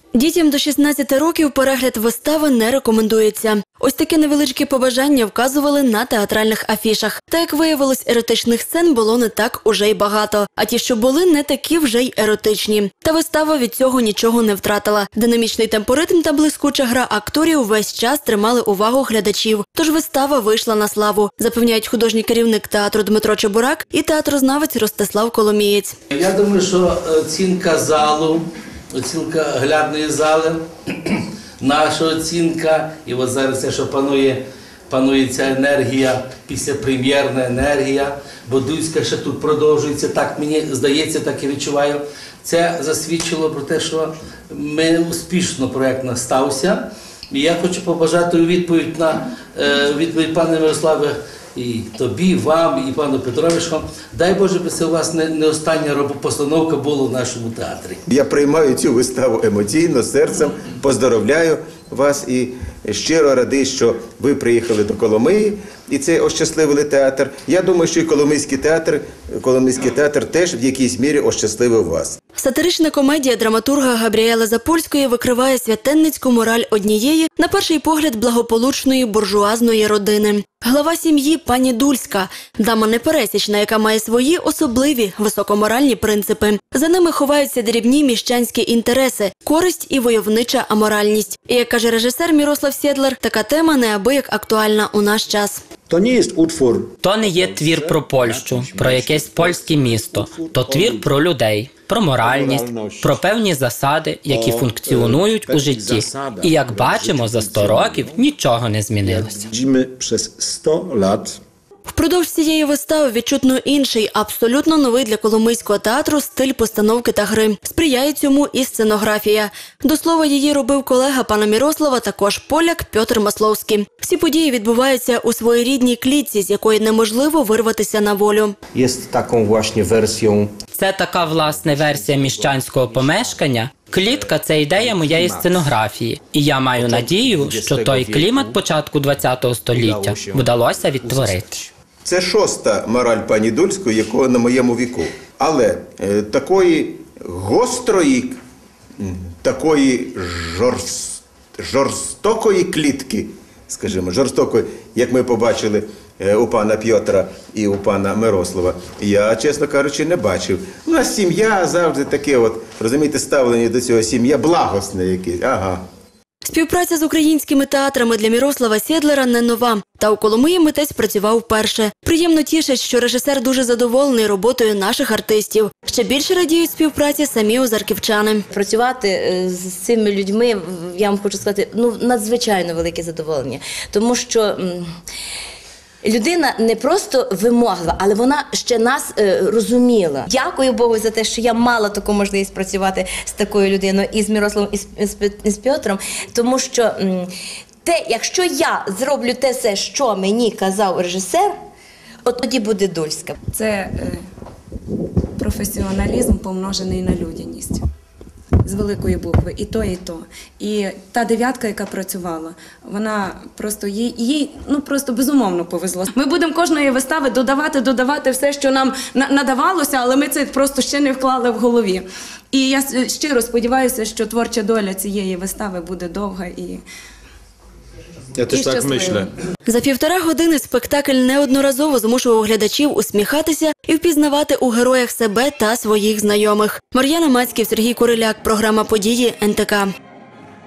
Дітям до 16 років перегляд вистави не рекомендується. Ось такі невеличкі побажання вказували на театральних афішах. Та як виявилось, еротичних сцен було не так уже й багато. А ті, що були, не такі вже й еротичні. Та вистава від цього нічого не втратила. Динамічний темпоритм та блискуча гра акторів весь час тримали увагу глядачів. Тож вистава вийшла на славу, запевняють художній керівник театру Дмитро Чебурак і театрознавець Ростислав Коломієць. Я думаю, що оцінка залу, оцінка глядної зали, наша оцінка, і от зараз те, що панує, панує ця енергія, післyapрем'єрна енергія, бо Дуйська ще тут продовжується, так мені здається, так і відчуваю. Це засвідчило про те, що ми успішно проєкт настався. І я хочу побажати відповідь на е, відповідь пане Мирославе і тобі, вам, і пану Петровичу. Дай Боже, би це у вас не, не остання постановка була в нашому театрі. Я приймаю цю виставу емоційно, серцем, поздоровляю вас і щиро радий, що ви приїхали до Коломиї і це ощасливили театр. Я думаю, що і Коломийський театр, Коломийський театр теж в якійсь мірі ощасливив вас. Сатирична комедія драматурга Габріела Запольської викриває святенницьку мораль однієї, на перший погляд, благополучної буржуазної родини. Глава сім'ї пані Дульська, дама непересічна, яка має свої особливі високоморальні принципи. За ними ховаються дрібні міщанські інтереси, користь і войовнича аморальність. І як каже режисер Мірослав Сєдлер, така тема неабияк актуальна у наш час. To nie jest utwór То не є твір про Польщу, про якесь польське місто, то твір про людей, про моральність, про певні засади, які функціонують у житті. І як бачимо, за 100 років нічого не змінилося. widzimy przez 100 lat Впродовж цієї вистави відчутно інший, абсолютно новий для Коломийського театру стиль постановки та гри. Сприяє цьому і сценографія. До слова, її робив колега пана Мірослава, також поляк Пьотр Масловський. Всі події відбуваються у своєрідній клітці, з якої неможливо вирватися на волю. jest taką właśnie wersją Це така власне версія міщанського помешкання. Клітка це ідея моєї сценографії, і я маю надію, що той клімат початку ХХ століття вдалося відтворити. Це шоста мораль пані Дульської, якого на моєму віку. Але е, такої гострої, такої жорс- жорстокої клітки, скажімо, жорстокої, як ми побачили е, у пана П'єтра і у пана Мирослава, я, чесно кажучи, не бачив. У нас сім'я завжди таке, от, розумієте, ставлення до цього сім'я благосне якесь. Ага. Співпраця з українськими театрами для Мірослава Сєдлера не нова. Та у Коломиї митець працював вперше. Приємно тішить, що режисер дуже задоволений роботою наших артистів. Ще більше радіють співпраці самі озарківчани. Працювати е, з цими людьми, я вам хочу сказати, ну надзвичайно велике задоволення, тому що. Людина не просто вимоглива, але вона ще нас е, розуміла. Дякую Богу за те, що я мала таку можливість працювати з такою людиною і з Мирославом, і з, і з, і з Петром, тому що м, те, якщо я зроблю те все, що мені казав режисер, от тоді буде Дульська. Це е, професіоналізм помножений на людяність. З великої букви, і то, і то. І та дев'ятка, яка працювала, вона просто їй, їй ну просто безумовно повезло. Ми будемо кожної вистави додавати, додавати все, що нам надавалося, але ми це просто ще не вклали в голові. І я щиро сподіваюся, що творча доля цієї вистави буде довга і, Ja теж так myślę. За півтора години спектакль неодноразово змушував глядачів усміхатися і впізнавати у героях себе та своїх знайомих. Мар'яна Мацьків, Сергій Куриляк. Програма події НТК.